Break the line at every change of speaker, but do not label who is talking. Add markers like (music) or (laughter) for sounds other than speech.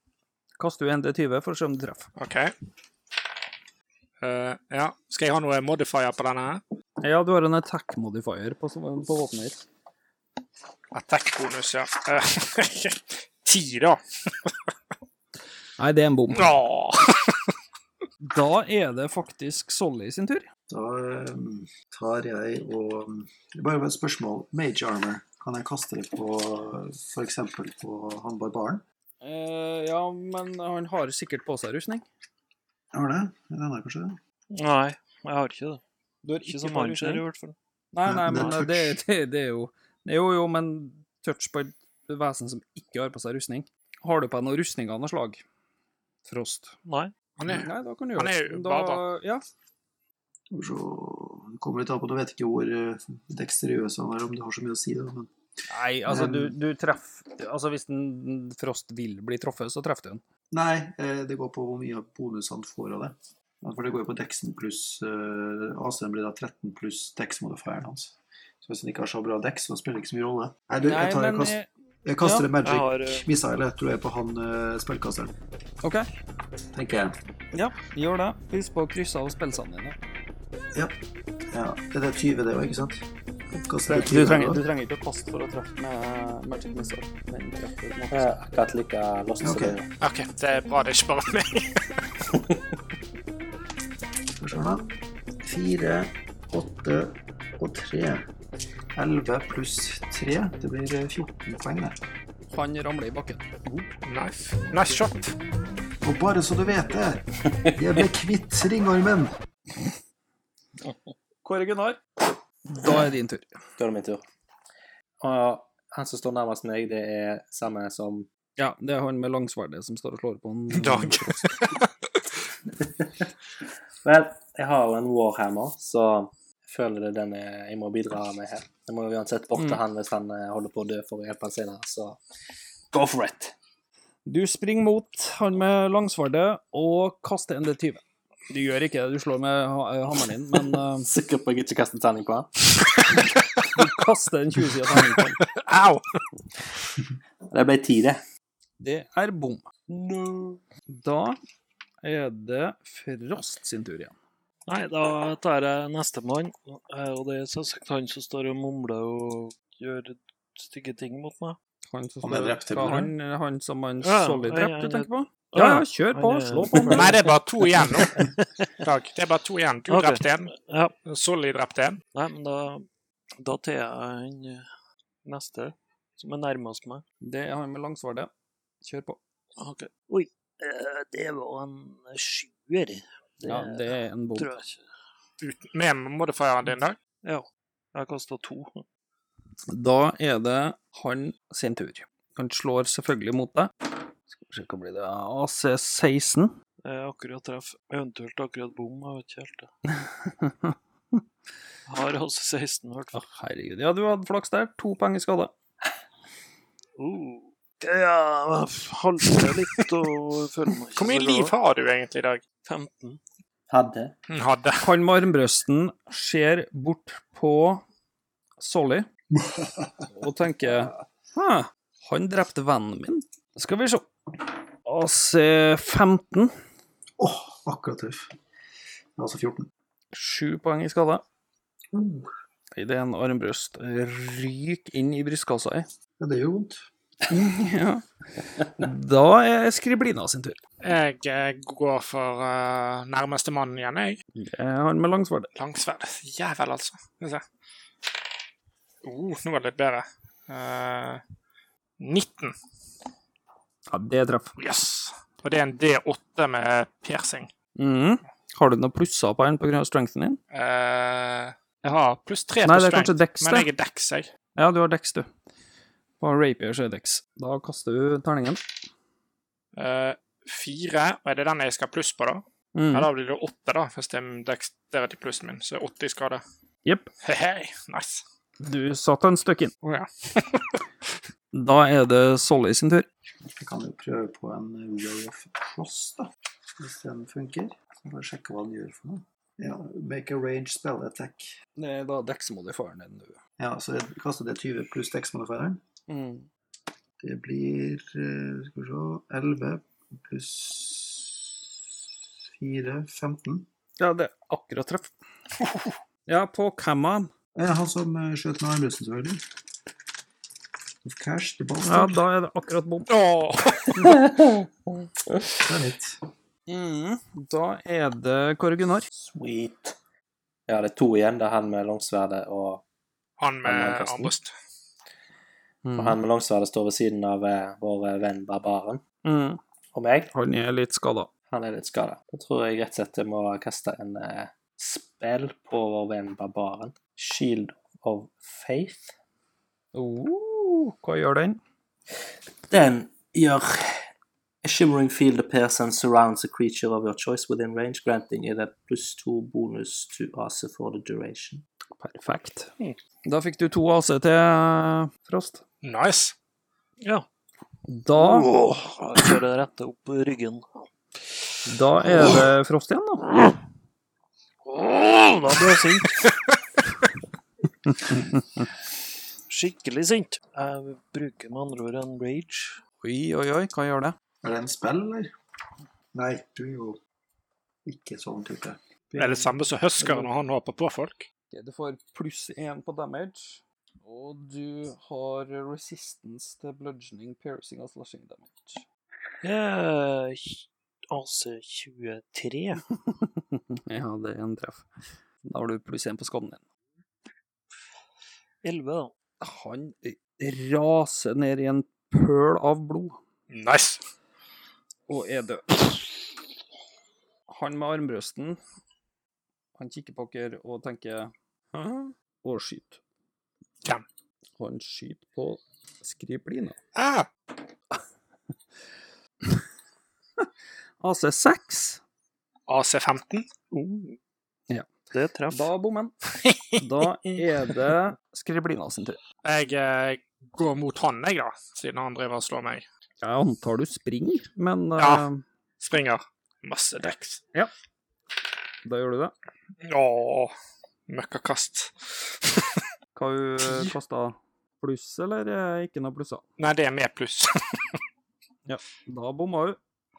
kaster du en D20 for å se om du treffer.
OK. Eh, ja. Skal jeg ha noe modifier på denne? her?
Ja, du har en attack modifier på, på våpenet ditt.
Attack-bonus, ja. Eh, (laughs) Ti, da.
Nei, det er en bom.
Åh.
Da er det faktisk Solly sin tur.
(laughs) Da eh, tar jeg og mm, Det er bare et spørsmål. Mage armor, kan jeg kaste det på f.eks. på han barbaren?
Eh, ja, men han har sikkert på seg rustning.
Har det? Den er kanskje det?
Nei, jeg har ikke det.
Du har
Ikke som han ser, i hvert fall.
Nei, nei,
Nei,
men eh,
det er
det, det, det er jo Jo, jo, men touch på et vesen som ikke har på seg rustning. Har du på deg noen rustning av noe slag? Frost.
Nei.
Han er
Nei, da kan du
Han
gjøre
er jo
Da-
barbar.
Ja.
Skal vi se. Det kommer litt an på, du vet ikke hvor eh, deksteriøs han er, om det har så mye å si. Da, men
Nei, altså, du, du treffer Altså, hvis en Frost vil bli truffet, så treffer du den.
Nei, eh, det går på hvor mye bonus han får av det. Ja, For det går jo på deksen pluss eh, AC-en blir da 13 pluss deksmodifieren hans. Så hvis han ikke har så bra deks, så spiller det ikke så mye rolle. Nei, du, jeg, tar, jeg, kast,
eh,
jeg
ja.
kaster en magic
Jeg har, eh,
missile, tror jeg, på han eh, spillkasteren,
OK.
tenker jeg.
Ja, gjør det. Husk på å krysse av spillsene dine.
Ja, det er 20 det òg, ikke sant?
Du
Kaster det 20
trenger,
da.
du trenger ikke å kaste for å treffe med Eh, Magic Missile. Den treffer du
Jeg
nok.
er akkurat like lost som
Ok.
du.
OK, det er bra det er ikke bare meg.
Skal vi se da. 4, 8 og 3. 11 pluss 3, det blir eh, 14 poeng, det.
Han ramler i bakken.
Nice. Nice shot.
Og bare så du vet det, jeg ble kvitt ringormen.
Kåre Gunnar. Da er din tur.
Da er det min tur. Og han som står nærmest meg, det er samme som
Ja, det er han med langsverdet som står og slår på en
(laughs) Dag.
Vel, jeg har jo en Warhammer, så jeg føler det er den jeg jeg må bidra med her. Jeg må jo uansett bort til
Mm.
han hvis han eh, holder på å dø for å hjelpe han senere, så go for it!
Du springer mot han med langsverdet og kaster en D20. Du gjør ikke det, du slår med ha- eh, hammeren din,
(laughs)
men eh,
Sikker på at jeg ikke kaster en terning på han.
du kaster en 20-sida terning på han.
Au!
Det ble ti, det.
Det er bom. Da er det Frost sin tur igjen.
Nei, da tar jeg nestemann, eh, og det er selvsagt han som står og mumler og gjør stygge ting mot meg.
Han som,
Han er
står-
drept,
hva, han,
eller?
han som han
Ja,
Solly
han-
drepte,
han-
du tenker på? Ja, ja, kjør på,
han er-
slå på.
Nei, det er bare to igjen nå. (laughs) Dag, det er bare to igjen. Du
Ok.
drepte en.
Ja,
Solly drepte en.
nei, men da, da tar jeg han eh, neste, som er nærmest meg.
Det er han med langsvardet. Kjør på.
Ok. Oi, eh, det var en sjuer. Det
Ja, det er en bom.
tror jeg ikke.
Uten, med modifieren din, Dag.
Ja, jeg kasta to.
Da er det han sin tur. Han slår selvfølgelig mot deg. Skal vi se hva blir det AC16.
Det er akkurat treff. Eventuelt akkurat bom, jeg vet ikke helt det.
(laughs)
Jeg Har altså 16, i
Å,
hvert fall.
herregud. Ja, du hadde flaks der. To poeng i skade.
Oh. Ja, jeg halter litt og føler meg ikke
Hvor mye
så
liv
glad.
har du egentlig, Dag?
15.
Hadde.
Mm, Hadde.
Han med armbrøsten ser bort på Solly og tenker Hæ, han drepte vennen min. Skal vi se. AC15.
Åh, akkurat tøff. Altså 14.
Sju poeng i skade.
Oh,
Idet en armbrøst ryker inn i brystkassa di.
ja, det gjør vondt.
Ja. Da er Skriblina sin tur.
Jeg eh, går for eh, nærmeste mann igjen, jeg.
Det er Han med langsvardet.
Langsverd. Jævel, altså. Skal vi se. Oh, nå var det litt bedre. Eh, 19.
Ja, det treffer.
Yes. Og det er en D8 med piercing.
Mhm. Har du noen plusser på den pga. strengthen din?
Eh, jeg har pluss 3
Nei, det
på
er
strength,
kanskje Dex,
men
det.
jeg er Dex, jeg.
Ja, du har Dex, du. På Rapier så er Dex. Da kaster du terningen.
Eh, Fire, og er det den jeg skal ha pluss på, da? Ja,
Mhm.
da blir det åtte, da, hvis det er Dex der er til plussen min. Så 80 skade.
Jepp.
Hei, hei. Nice.
Du satte en støkk inn.
Å ja.
Da er det Solly sin tur.
Jeg kan jo prøve på en Row of Frost, da. Hvis den funker. Så får jeg sjekke hva den gjør for noe. Ja, make a range spell attack.
Det er da Dex-modifieren din, du.
Ja, så jeg kaster det 20 pluss Dex-modifieren.
Mm.
Det blir eh, Skal vi se 11 pluss 4 15.
Ja, det er akkurat treff. Ja, på Camma.
Ja, han som eh, skjøt med armbrusten, selvfølgelig. Of cash, the bastard.
Ja, da er det akkurat bom.
Åh,
Det er litt.
Da er det Kåre Gunnar.
Sweet. Ja, det er to igjen. Det er han med langsverdet og
han
Han
med
med kasten.
armbrøst.
Mm.
Og han med langsverdet står ved siden av eh, vår eh, venn barbaren
Mhm.
og meg.
Han er litt skada.
Han er litt skada. Da tror jeg rett og slett jeg må kaste en eh, spill på vår venn barbaren. Shield of Faith.
Oh, hva gjør den?
Den gjør A shimmering field appears and surrounds a creature of your choice within range, granting it a pluss to bonus to AC for the duration.
Perfekt. Da fikk du to AC til eh, Frost.
Nice.
Ja.
Da,
Åh, jeg kjører det rette opp på ryggen.
da er det Eh, Frost igjen, da.
Åh, da blir jeg sint. (laughs) Skikkelig sint. Jeg bruker med andre ord en rage.
Oi, oi, oi, hva gjør det?
Er det en spill, eller? Nei, du er jo ikke sånn type.
Er det samme som Husker når han håper på folk?
Du får pluss én på damage, og du har resistance til bludgeoning, piercing og slashing damage.
Eh, AC 23.
Ja, det er en treff. Da har du pluss én på skaden din.
11, da.
Han raser ned i en pøl av blod.
Nice.
og er død. Han med armbrøsten, han kikker på dere og tenker Hæ? Og skyter.
Hvem?
Han skyter på skriblina.
Ah,
AC6.
AC15.
Det treff.
Da bommer han. Da er det skriblina sin tur.
Jeg eh, går mot han, jeg, da, siden han driver og slår meg.
Jeg antar du springer, men eh,
Ja. Springer. Masse dex.
da gjør du det.
Åh, møkkakast.
Hva du kasta pluss, eller eh, ikke noe plusser?
Nei, det er med pluss. (laughs)
Da bomma hun.